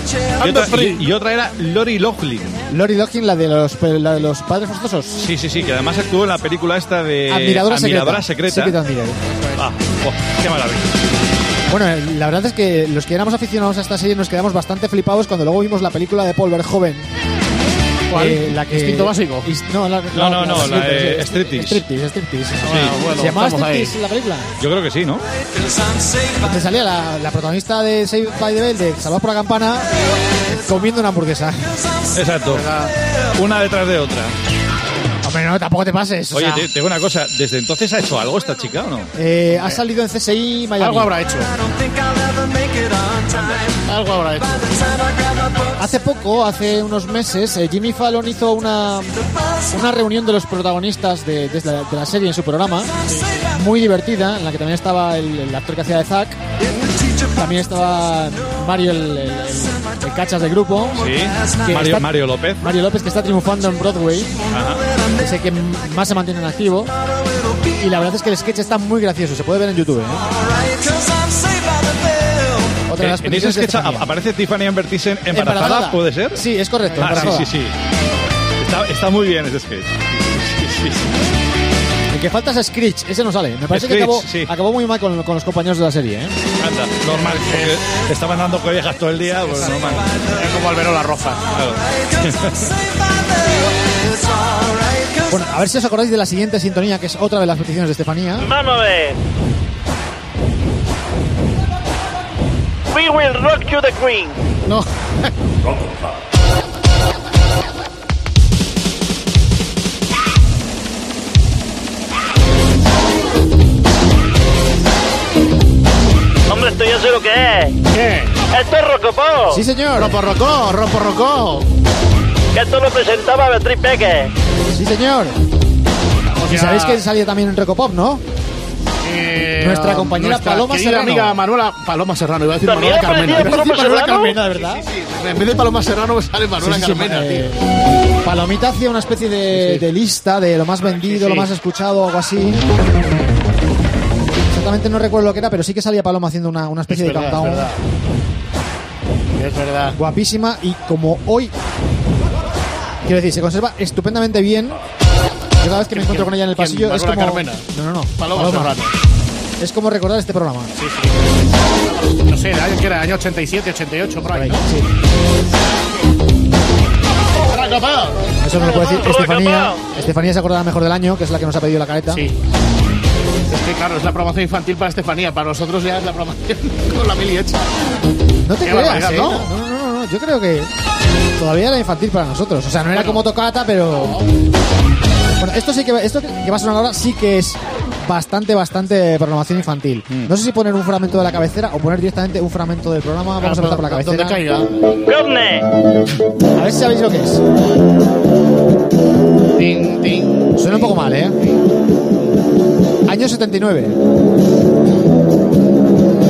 Y otra, Free. y- y otra era Lori Loughlin. Lori Loughlin, la de los, la de los padres forzosos. Sí, sí, sí, que además actuó en la película esta de Admiradora, Eh, Admiradora secreta. Secreta. Secret Admirer. Ah, oh, qué maravilla. Bueno, eh, la verdad es que los que éramos aficionados a esta serie nos quedamos bastante flipados cuando luego vimos la película de Paul Verhoeven. ¿Cuál? Eh, la que... Instinto básico. Is- No, la- No, no, no, la de Striptease. Striptease, striptease. Ah, bueno, ¿Se llamaba estamos ahí. Striptease la película? Yo creo que sí, ¿no? Te salía la, la protagonista de Save by the Bell, de Salvados por la Campana, comiendo una hamburguesa. Exacto. Una detrás de otra. Hombre, no, tampoco te pases. o Oye, sea, te, te digo una cosa, ¿desde entonces ha hecho algo esta chica o no? eh, ha salido en CSI Miami. Algo habrá hecho. Algo habrá hecho. Hace poco, hace unos meses, eh, Jimmy Fallon hizo una, una reunión de los protagonistas de, de la, de la serie en su programa, muy divertida, en la que también estaba el, el actor que hacía de Zack, también estaba Mario, el, el- el- el cachas del grupo, Sí. que Mario, está- Mario López. Mario López, que está triunfando en Broadway, Ajá. es el que m- más se mantiene en activo, y la verdad es que el sketch está muy gracioso, se puede ver en YouTube. ¿eh? Otra de las Eh, En ese películas de sketch a- Estefanía. aparece Tiffany Amber Thyssen embarazada, Embarazada. ¿puede ser? Sí, es correcto. Ah, sí, sí, embarazada. sí. Está, está muy bien ese sketch. Sí, sí, sí. El que falta es Screech, ese no sale. Me parece que Screech, acabó, sí. acabó muy mal con, con los compañeros de la serie. ¿eh? Anda, normal, porque te estaban dando collejas todo el día, pues normal. Es como Alberola Roja. Claro. Bueno, a ver si os acordáis de la siguiente sintonía, que es otra de las peticiones de Estefanía. Vamos a ver. We will rock you the queen. No, Hombre, esto yo sé lo que es. ¿Qué? Esto es Rocopó. sí, señor. Roporrocó, roporrocó. Que esto lo presentaba Beatriz Peque. Sí, señor. Y Pues sabéis que salía también en Recopop, ¿no? Eh, Nuestra compañera Paloma querida Serrano. amiga Manuela Paloma Serrano, iba a decir ¿También Manuela aparecía Carmena. Iba a decir Paloma Manuela Serrano? Carmena. ¿verdad? En vez de Paloma Serrano sale Manuela Sí, sí, sí, Carmena, eh, tío. Palomita hacía una especie de, de lista de lo más vendido, sí. lo más escuchado, algo así. Exactamente no recuerdo lo que era, pero sí que salía Paloma haciendo una, una especie Es de verdad, es countdown. verdad. Es verdad. guapísima y como hoy quiero decir se conserva estupendamente bien yo cada vez que me encuentro con ella en el quién? pasillo es como Manuela Carmena? no no no Paloma, Serrano. es como recordar este programa No sé, ¿de año que era? ¿Año 87, 88, por ahí, Ahí, ¿no? sí. eso no lo puede decir Estefanía Estefanía se acordará mejor del año que es la que nos ha pedido la careta Sí. Es que claro, es la programación infantil para Estefanía, para nosotros ya es la programación con la mili hecha. no te Qué creas barbaridad, ¿eh? ¿no? No, no, no, no, yo creo que todavía era infantil para nosotros o sea no era como tocata pero bueno esto sí que esto que va a sonar ahora sí que es bastante bastante programación infantil no sé si poner un fragmento de la cabecera o poner directamente un fragmento del programa vamos a empezar por la cabecera Donde caiga. Govne. a ver si sabéis lo que es Ting, ting. suena un poco mal eh año 79